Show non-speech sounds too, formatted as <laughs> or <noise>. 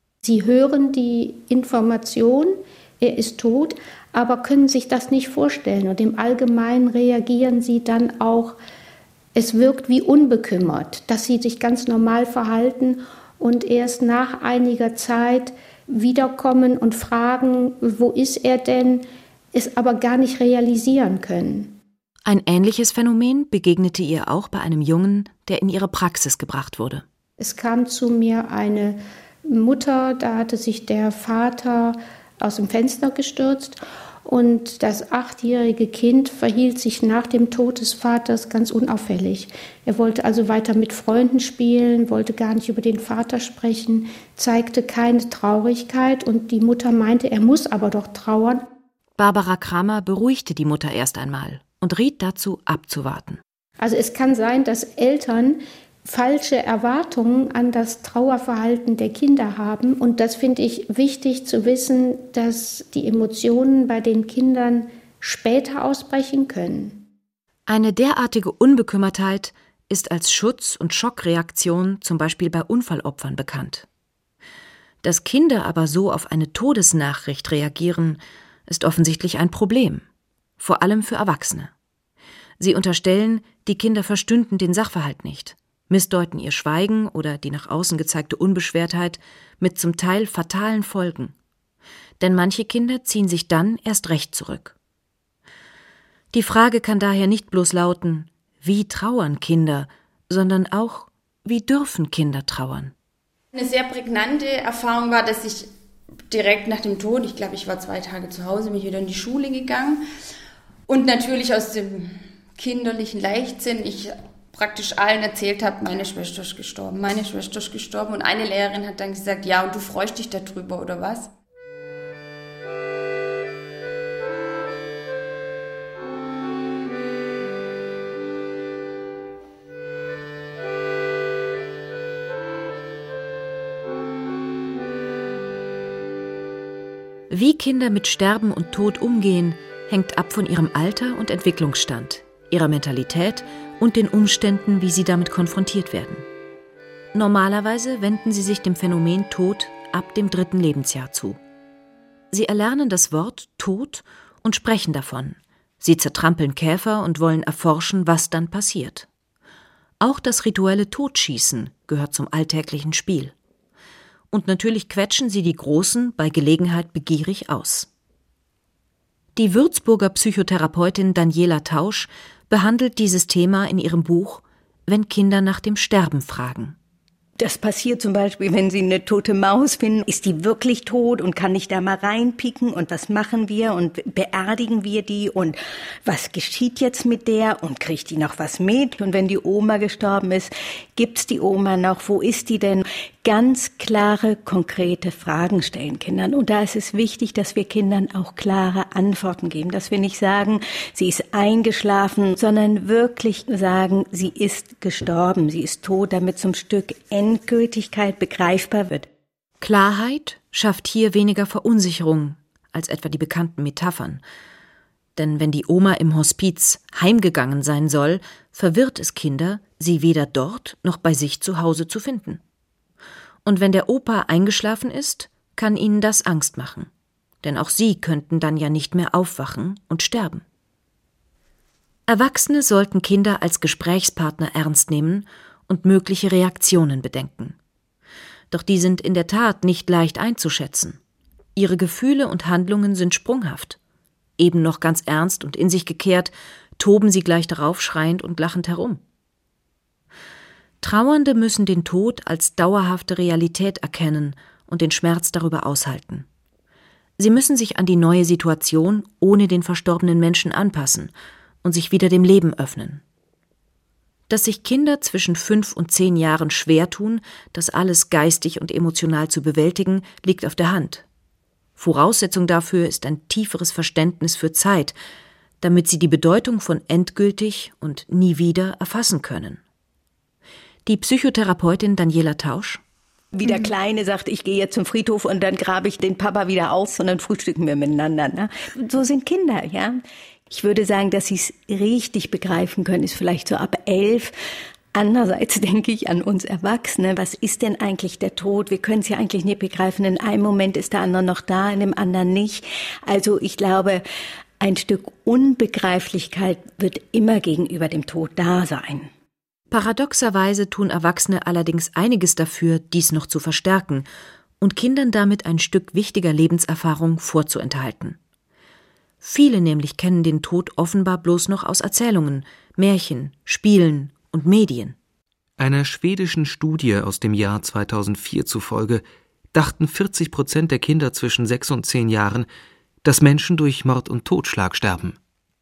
Sie hören die Information, er ist tot, aber können sich das nicht vorstellen. Und im Allgemeinen reagieren sie dann auch es wirkt wie unbekümmert, dass sie sich ganz normal verhalten und erst nach einiger Zeit wiederkommen und fragen, wo ist er denn, es aber gar nicht realisieren können. Ein ähnliches Phänomen begegnete ihr auch bei einem Jungen, der in ihre Praxis gebracht wurde. Es kam zu mir eine Mutter, da hatte sich der Vater aus dem Fenster gestürzt und das achtjährige Kind verhielt sich nach dem Tod des Vaters ganz unauffällig. Er wollte also weiter mit Freunden spielen, wollte gar nicht über den Vater sprechen, zeigte keine Traurigkeit und die Mutter meinte, er muss aber doch trauern. Barbara Kramer beruhigte die Mutter erst einmal und riet dazu, abzuwarten. Also es kann sein, dass Eltern falsche Erwartungen an das Trauerverhalten der Kinder haben. Und das finde ich wichtig zu wissen, dass die Emotionen bei den Kindern später ausbrechen können. Eine derartige Unbekümmertheit ist als Schutz- und Schockreaktion zum Beispiel bei Unfallopfern bekannt. Dass Kinder aber so auf eine Todesnachricht reagieren, ist offensichtlich ein Problem, vor allem für Erwachsene. Sie unterstellen, die Kinder verstünden den Sachverhalt nicht missdeuten ihr Schweigen oder die nach außen gezeigte Unbeschwertheit mit zum Teil fatalen Folgen. Denn manche Kinder ziehen sich dann erst recht zurück. Die Frage kann daher nicht bloß lauten, wie trauern Kinder, sondern auch, wie dürfen Kinder trauern? Eine sehr prägnante Erfahrung war, dass ich direkt nach dem Tod, ich glaube, ich war zwei Tage zu Hause, mich wieder in die Schule gegangen und natürlich aus dem kinderlichen Leichtsinn, ich praktisch allen erzählt habe, meine Schwester ist gestorben, meine Schwester ist gestorben. Und eine Lehrerin hat dann gesagt, ja, und du freust dich darüber, oder was? Wie Kinder mit Sterben und Tod umgehen, hängt ab von ihrem Alter und Entwicklungsstand, ihrer Mentalität und den Umständen, wie sie damit konfrontiert werden. Normalerweise wenden sie sich dem Phänomen Tod ab dem dritten Lebensjahr zu. Sie erlernen das Wort Tod und sprechen davon. Sie zertrampeln Käfer und wollen erforschen, was dann passiert. Auch das rituelle Totschießen gehört zum alltäglichen Spiel. Und natürlich quetschen sie die Großen bei Gelegenheit begierig aus. Die Würzburger Psychotherapeutin Daniela Tausch behandelt dieses Thema in ihrem Buch Wenn Kinder nach dem Sterben fragen. Das passiert zum Beispiel, wenn Sie eine tote Maus finden. Ist die wirklich tot und kann ich da mal reinpicken? Und was machen wir? Und beerdigen wir die? Und was geschieht jetzt mit der? Und kriegt die noch was mit? Und wenn die Oma gestorben ist, gibt's die Oma noch? Wo ist die denn? Ganz klare, konkrete Fragen stellen Kindern. Und da ist es wichtig, dass wir Kindern auch klare Antworten geben. Dass wir nicht sagen, sie ist eingeschlafen, sondern wirklich sagen, sie ist gestorben, sie ist tot, damit zum Stück Endgültigkeit begreifbar wird. Klarheit schafft hier weniger Verunsicherung als etwa die bekannten Metaphern. Denn wenn die Oma im Hospiz heimgegangen sein soll, verwirrt es Kinder, sie weder dort noch bei sich zu Hause zu finden. Und wenn der Opa eingeschlafen ist, kann ihnen das Angst machen. Denn auch sie könnten dann ja nicht mehr aufwachen und sterben. Erwachsene sollten Kinder als Gesprächspartner ernst nehmen und mögliche Reaktionen bedenken. Doch die sind in der Tat nicht leicht einzuschätzen. Ihre Gefühle und Handlungen sind sprunghaft. Eben noch ganz ernst und in sich gekehrt, toben sie gleich darauf schreiend und lachend herum. Trauernde müssen den Tod als dauerhafte Realität erkennen und den Schmerz darüber aushalten. Sie müssen sich an die neue Situation ohne den verstorbenen Menschen anpassen und sich wieder dem Leben öffnen. Dass sich Kinder zwischen fünf und zehn Jahren schwer tun, das alles geistig und emotional zu bewältigen, liegt auf der Hand. Voraussetzung dafür ist ein tieferes Verständnis für Zeit, damit sie die Bedeutung von endgültig und nie wieder erfassen können. Die Psychotherapeutin Daniela Tausch wie der Kleine sagt, ich gehe jetzt zum Friedhof und dann grabe ich den Papa wieder aus und dann frühstücken wir miteinander. Ne? So sind Kinder, ja. Ich würde sagen, dass sie es richtig begreifen können, ist vielleicht so ab elf. Andererseits <laughs> denke ich an uns Erwachsene. Was ist denn eigentlich der Tod? Wir können es ja eigentlich nicht begreifen. In einem Moment ist der andere noch da, in dem anderen nicht. Also ich glaube, ein Stück Unbegreiflichkeit wird immer gegenüber dem Tod da sein. Paradoxerweise tun Erwachsene allerdings einiges dafür, dies noch zu verstärken und Kindern damit ein Stück wichtiger Lebenserfahrung vorzuenthalten. Viele nämlich kennen den Tod offenbar bloß noch aus Erzählungen, Märchen, Spielen und Medien. Einer schwedischen Studie aus dem Jahr 2004 zufolge dachten 40 Prozent der Kinder zwischen sechs und zehn Jahren, dass Menschen durch Mord und Totschlag sterben.